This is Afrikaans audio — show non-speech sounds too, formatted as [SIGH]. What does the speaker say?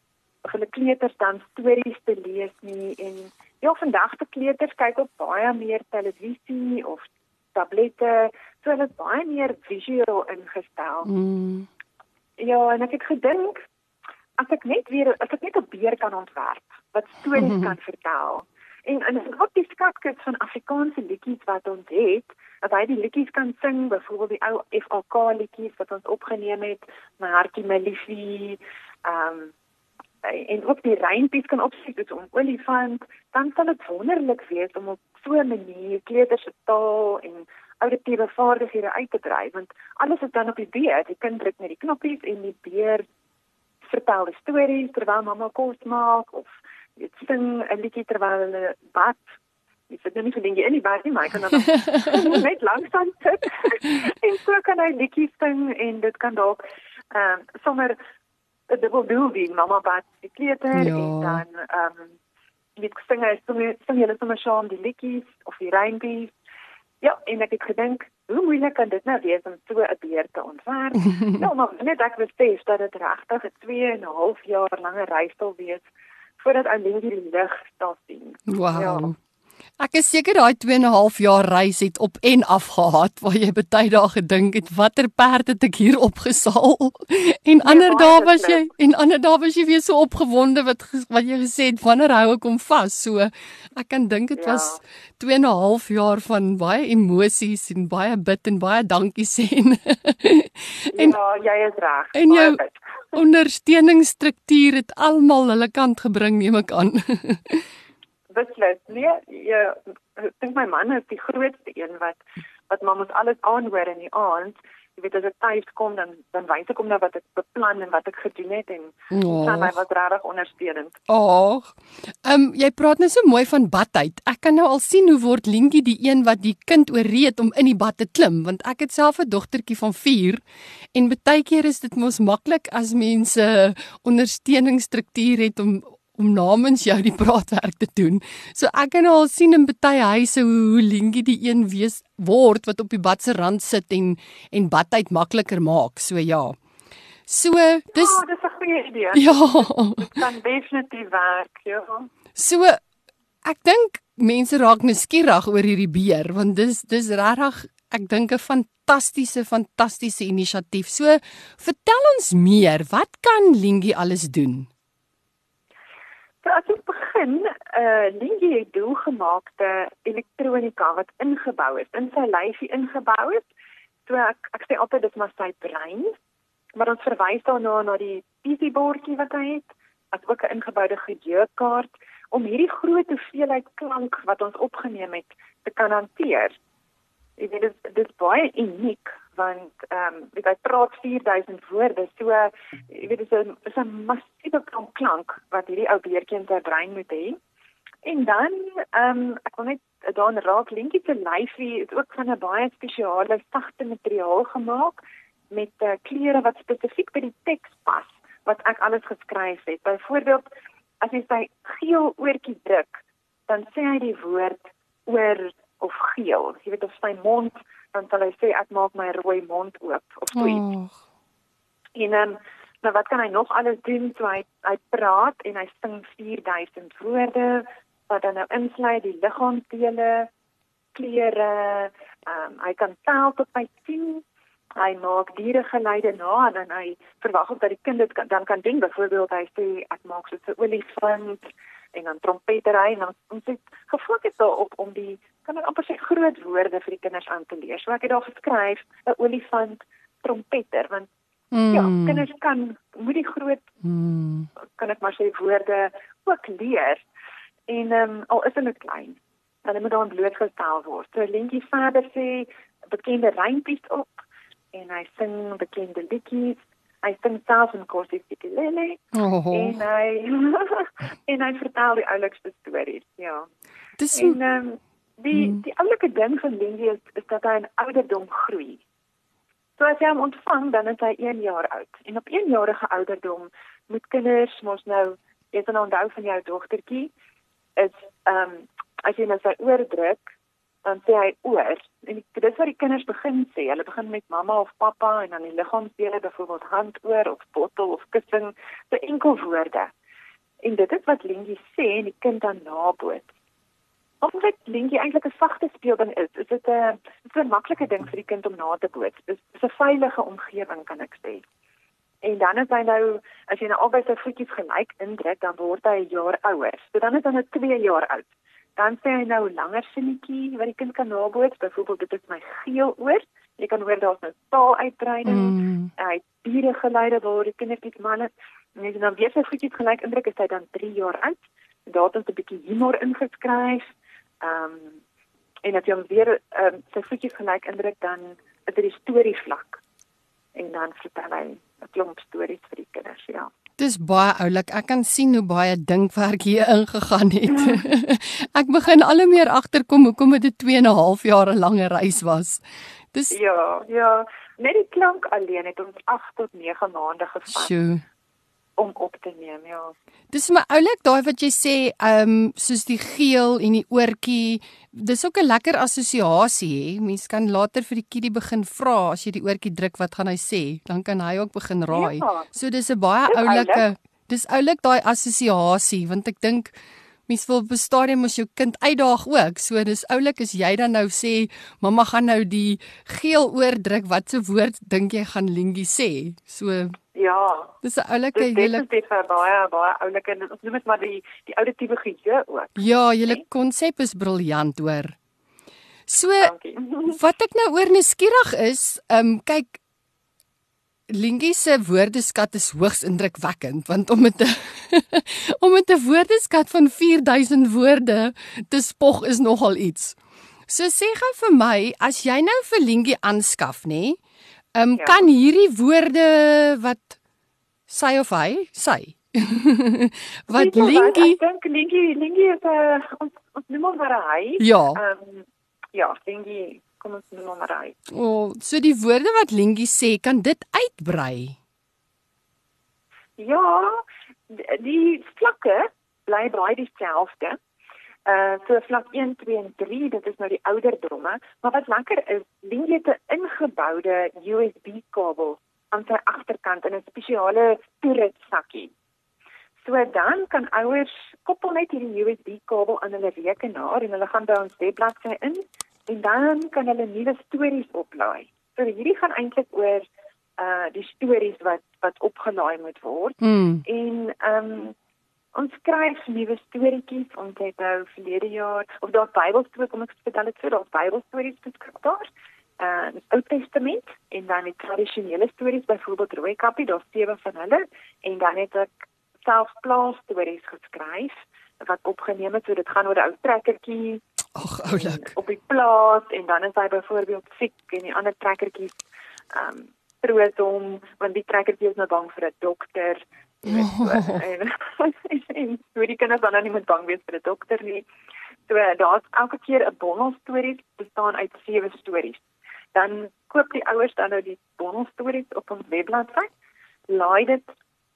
of hulle kleuters dan stories te lees nie en ja, vandag se kleuters kyk op baie meer televisie of tablette, so hulle is baie meer visueel ingestel. Mm. Ja, en ek het gedink as ek net weer as ek net 'n beer kan ontwerp wat stories mm [LAUGHS] -hmm. kan vertel En en ook die skatkis van Afrikaanse liedjies wat ons het, dat hy die liedjies kan sing, byvoorbeeld die ou FAK liedjies wat ons opgeneem het, my hartjie my liefie, ehm um, en ook die reinpies kan opsit soos 'n olifant, dan sal dit wonderlik wees om op so 'n manier kleuters se taal en auditiewe vaardighede uit te brei want alles is dan op die beer. Die kind druk net die knoppies en die beer vertel die stories terwyl mamma kos maak of dit sing 'n liedjie terwyl hulle bad. Ek sê net vir in die bad nie, maar ek kan dan [LAUGHS] net langsaan sit. [LAUGHS] en so kan hy liedjies sing en dit kan dalk ehm um, sommer 'n dubbel doel wie mamma bad die kleuter ja. en dan ehm um, met sing hy sing hulle sommer saam die liedjies of die reinpies Ja, en ek het gedink, hoe moeilik kan dit nou wees om so 'n beer te ontwerp? [LAUGHS] nou, maar net ek besef dat dit regtig 'n 2 en 'n half jaar lange reis sal wees voordat Lindy die lig daar sien. Wow. Ja. Ek is seker daai 2 en 'n half jaar reis het op en af gehad waar jy baie dae gedink het watter perd het ek hier opgesaal? En ander ja, dae was jy en ander dae was jy weer so opgewonde wat wat jy gesê het wanneer hou ek hom vas? So ek kan dink dit ja. was 2 en 'n half jaar van baie emosies en baie bid en baie dankie sê [LAUGHS] en, en ja jy is reg. en jou ondersteuningsstruktuur het almal hulle kant gebring neem ek aan [LAUGHS] beslis. Nee, jy ek dink my man is die grootste een wat wat maar moet alles aanhoor in die aand. Jy weet as ek tuis kom dan dan wys ek hom nou wat ek beplan en wat ek gedoen het en dan hy was regtig ondersteunend. Ag. Ehm um, jy praat nou so mooi van badtyd. Ek kan nou al sien hoe word Lientjie die een wat die kind ooreed om in die bad te klim want ek het self 'n dogtertjie van 4 en baie keer is dit mos maklik as mense ondersteuningsstruktuur het om om namens jou die praatwerk te doen. So ek kan al sien in baie huise hoe hoe Lingie die een wees word wat op die bad se rand sit en en badtyd makliker maak. So ja. So dis Ja, dis 'n goeie idee. Ja. Dit kan definitief werk, ja. So ek dink mense raak nuuskierig oor hierdie beer want dis dis regtig ek dink 'n fantastiese fantastiese inisiatief. So vertel ons meer, wat kan Lingie alles doen? So as ons begin, uh, Lingie het doelgemaakte elektronika wat ingebou is, in sy lyfie ingebou is. So ek ek sê altyd dit maar sy brein, maar ons verwys daarna na die PC bordjie wat hy het, as ook 'n ingeboude geheuekaart om hierdie groot hoeveelheid klank wat ons opgeneem het te kan hanteer. Ek weet dit dis baie uniek want ehm um, ek het praat 4000 woorde so jy weet dit is 'n is 'n massiewe klank wat hierdie ou beertjie in sy brein moet hê. En dan ehm um, ek wil net dan raak linkie te lyfie is ook van 'n baie spesiale sagte materiaal gemaak met uh, kleure wat spesifiek by die teks pas wat ek alles geskryf het. Byvoorbeeld as jy sy geel oortjie druk, dan sê hy die woord oor of geel. Jy weet of sy mond dan sal hy sê ek maak my rooi mond oop of so iets. Oh. En dan um, nou wat kan hy nog alles doen? So hy hy praat en hy sing 4000 woorde wat dan nou insluit die liggaamsdele, kleure, ehm um, hy kan tel tot by 10. Hy maak diere geluide na en dan hy verwag dat die kind dit kan, dan kan doen. Byvoorbeeld hy sê ek maak so 'n olifant en dan trompetery en dan ons het gefokus daarop om die kan ek amper sê groot woorde vir die kinders aan te leer. So ek het daar geskryf 'n olifant trompeter want mm. ja, kinders kan moet die groot mm. kan ek maar sê woorde ook leer. En ehm um, al is hulle klein, dan moet dan blootgestel word. So Lentjie verder sê bekende rympies op en hy sing bekende liedjies hy sing self in Kosi Sikelele oh. en hy [LAUGHS] en hy vertel die oulikste stories ja dis en um, die hmm. die oulike ding van Lindy is, is dat hy in ouderdom groei so as jy hom ontvang dan is hy 1 jaar oud en op 1 jarige ouderdom moet kinders mos nou jy het 'n onthou van jou dogtertjie is ehm um, as jy net sy oor druk dan sê hy oor en dit wat die kinders begin sê. Hulle begin met mamma of pappa en dan die liggaamsdele byvoorbeeld hand oor of bottel of kussing, so enkel woorde. En dit is wat Lingie sê en die kind dan naboot. Omdat Lingie eintlik 'n sagte speelding is, is dit 'n so 'n maklike ding vir die kind om na te boot. Dit is 'n veilige omgewing kan ek sê. En dan is hy nou as jy nou albei sy voetjies gelyk indruk, dan word hy 'n jaar ouer. So dan is hy nou 2 jaar oud Dan sê hy nou langer sinnetjie wat die kind kan naboots, byvoorbeeld dit is my geel oor. Jy kan hoor daar's nou taaluitbreiding. Mm. Hy diere geleide waar die kindertjies manne en as jy dan weer sy voetjies gelyk indruk is hy dan 3 jaar oud. Daar het ons 'n bietjie humor ingeskryf. Ehm um, en as jy hom weer ehm um, sy voetjies gelyk indruk dan is dit die storie vlak. En dan vertel hy 'n klomp stories vir die kinders, ja. Dis baie oulik. Ek kan sien hoe baie dinkwerk hier ingegaan het. [LAUGHS] ek begin al hoe meer agterkom hoekom dit 2 en 'n half jaar 'n lange reis was. Dis Ja, ja. Net die klank alleen het ons 8 tot 9 maande gevat. Sjoe. Om op te neem, ja. Dis my oulik daai wat jy sê, ehm um, soos die geel en die oortjie. Dis ook 'n lekker assosiasie hè. Mens kan later vir die kiddie begin vra as jy die oortjie druk, wat gaan hy sê? Dan kan hy ook begin raai. Ja. So dis 'n baie oulike Dis oulik daai assosiasie want ek dink mens wil op 'n stadium mos jou kind uitdaag ook. So dis oulik as jy dan nou sê, "Mamma gaan nou die geel oordruk, watse woord dink jy gaan Lingie sê?" So Ja. Dis 'n oulike hele Dit is baie baie oulike en ons noem dit maar die die auditiewe geheue ook. Ja, julle konsep is briljant hoor. So Dankie. wat ek nou oor nuuskierig is, ehm um, kyk Lingie se woordeskat is hoogs indrukwekkend want om met 'n [LAUGHS] om met 'n woordeskat van 4000 woorde te spog is nogal iets. So sê gou vir my, as jy nou vir Lingie aanskaf, nê? Ehm um, ja. kan hierdie woorde wat sy of hy sy [LAUGHS] wat Lingie Ek dink Lingie Lingie is 'n uh, ons ons noem hom maar hy. Ja. Ehm um, ja, Lingie kom ons noem hom hy. O, oh, so die woorde wat Lingie sê, kan dit uitbrei. Ja, die vlakke bly baie dieselfde. Uh so vlak 1, 2 en 3, dit is nou die ouderdomme, maar wat lekker is, Lingie het 'n ingeboude USB kabel aan sy agterkant in 'n spesiale toerit sakkie. So dan kan ouers koppel net hierdie USB kabel aan hulle rekenaar en hulle gaan by ons webbladsy in en dan kan hulle nuwe stories oplaai. So hierdie gaan eintlik oor uh die stories wat wat opgelaai moet word. Mm. En ehm um, ons skryf nuwe storieetjies. Ons het nou verlede jaar of daar Bybelstories kom ek vertel dit so, daar Bybelstories beskikbaar. Uh die Ou Testament en dan die tradisionele stories, byvoorbeeld Rooi Kappie, daar's sewe van hulle en dan het ek self plaas stories geskryf wat opgeneem het. So dit gaan oor 'n ou trekkertjie Ag, oulik. Op die plaas en dan is hy byvoorbeeld siek en die ander trekkertjies ehm um, troos hom want die trekkertjie is nou bang vir 'n dokter. Oh. [LAUGHS] En [LAUGHS] en so die kinders dan nou nie moet bang wees vir 'n dokter nie. So daar's elke keer 'n bondel stories bestaan uit sewe stories. Dan koop die ouers dan nou die bondel stories op ons webbladsy. Laai dit